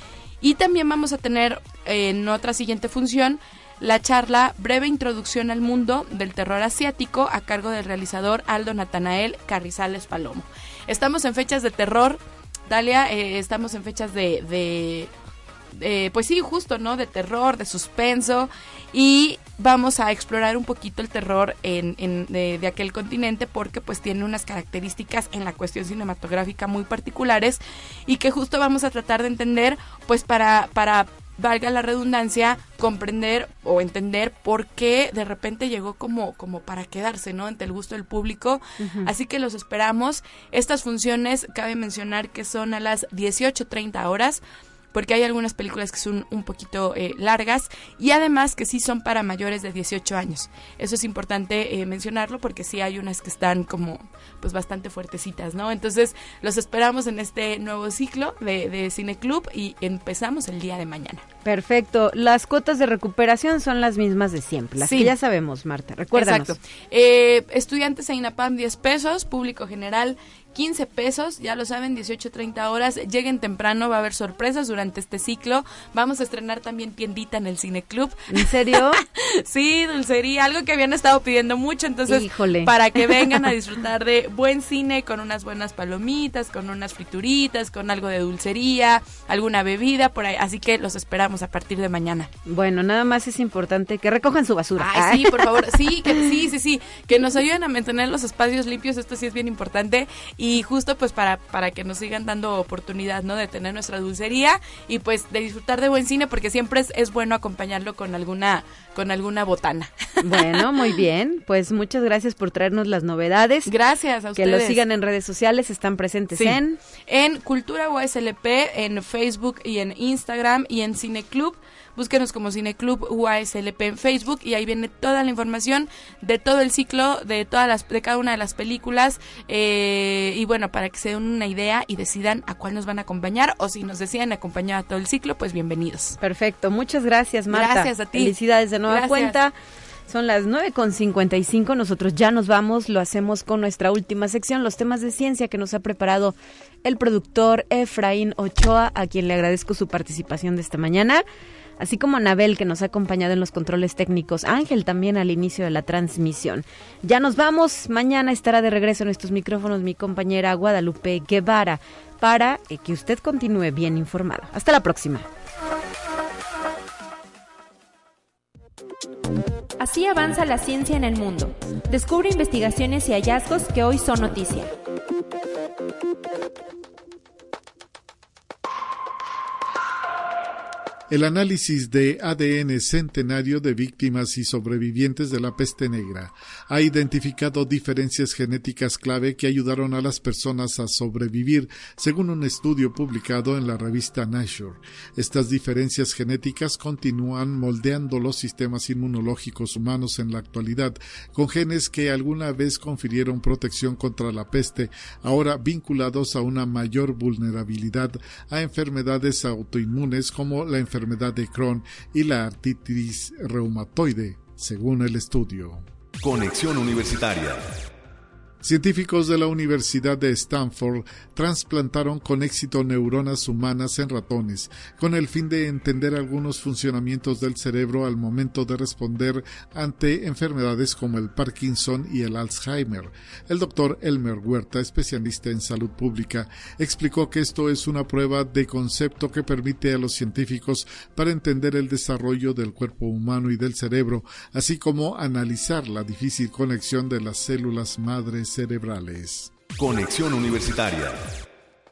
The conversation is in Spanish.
Y también vamos a tener eh, en otra siguiente función la charla Breve Introducción al Mundo del Terror Asiático a cargo del realizador Aldo Natanael Carrizales Palomo. Estamos en fechas de terror, Dalia, eh, estamos en fechas de, de pues sí, justo, ¿no? De terror, de suspenso y vamos a explorar un poquito el terror en, de, aquel continente porque pues tiene unas características en la cuestión cinematográfica muy particulares y que justo vamos a tratar de entender pues para, para valga la redundancia, comprender o entender por qué de repente llegó como, como para quedarse, ¿no? Ante el gusto del público. Así que los esperamos. Estas funciones, cabe mencionar que son a las 18.30 horas porque hay algunas películas que son un poquito eh, largas y además que sí son para mayores de 18 años. Eso es importante eh, mencionarlo porque sí hay unas que están como pues bastante fuertecitas, ¿no? Entonces los esperamos en este nuevo ciclo de, de Cine Club y empezamos el día de mañana. Perfecto. Las cuotas de recuperación son las mismas de siempre, las que ya sabemos, Marta. Recuérdanos. Exacto. Eh, estudiantes en INAPAM 10 pesos, público general 15 pesos, ya lo saben, 18, 30 horas. Lleguen temprano, va a haber sorpresas durante este ciclo. Vamos a estrenar también tiendita en el Cine Club. ¿En serio? sí, dulcería, algo que habían estado pidiendo mucho. Entonces, para que vengan a disfrutar de buen cine con unas buenas palomitas, con unas frituritas, con algo de dulcería, alguna bebida por ahí. Así que los esperamos a partir de mañana. Bueno, nada más es importante que recojan su basura. Ay, sí, por favor. Sí, que, sí, sí, sí. Que nos ayuden a mantener los espacios limpios. Esto sí es bien importante y justo pues para, para que nos sigan dando oportunidad, ¿no? De tener nuestra dulcería y pues de disfrutar de buen cine porque siempre es, es bueno acompañarlo con alguna, con alguna botana. Bueno, muy bien, pues muchas gracias por traernos las novedades. Gracias a ustedes. Que lo sigan en redes sociales, están presentes en... En Cultura USLP, en Facebook y en Instagram y en Cine Club. Búsquenos como Cineclub UASLP en Facebook y ahí viene toda la información de todo el ciclo, de todas las, de cada una de las películas. Eh, y bueno, para que se den una idea y decidan a cuál nos van a acompañar o si nos deciden acompañar a todo el ciclo, pues bienvenidos. Perfecto, muchas gracias Marta. Gracias a ti. Felicidades de nueva cuenta. Son las 9.55, nosotros ya nos vamos, lo hacemos con nuestra última sección, los temas de ciencia que nos ha preparado el productor Efraín Ochoa, a quien le agradezco su participación de esta mañana así como Anabel que nos ha acompañado en los controles técnicos, Ángel también al inicio de la transmisión. Ya nos vamos, mañana estará de regreso en estos micrófonos mi compañera Guadalupe Guevara para que usted continúe bien informado. Hasta la próxima. Así avanza la ciencia en el mundo. Descubre investigaciones y hallazgos que hoy son noticia. El análisis de ADN centenario de víctimas y sobrevivientes de la peste negra ha identificado diferencias genéticas clave que ayudaron a las personas a sobrevivir, según un estudio publicado en la revista Nature. Estas diferencias genéticas continúan moldeando los sistemas inmunológicos humanos en la actualidad, con genes que alguna vez confirieron protección contra la peste, ahora vinculados a una mayor vulnerabilidad a enfermedades autoinmunes como la enfermedad enfermedad de Crohn y la artritis reumatoide, según el estudio. Conexión Universitaria. Científicos de la Universidad de Stanford trasplantaron con éxito neuronas humanas en ratones, con el fin de entender algunos funcionamientos del cerebro al momento de responder ante enfermedades como el Parkinson y el Alzheimer. El doctor Elmer Huerta, especialista en salud pública, explicó que esto es una prueba de concepto que permite a los científicos para entender el desarrollo del cuerpo humano y del cerebro, así como analizar la difícil conexión de las células madres cerebrales. Conexión Universitaria.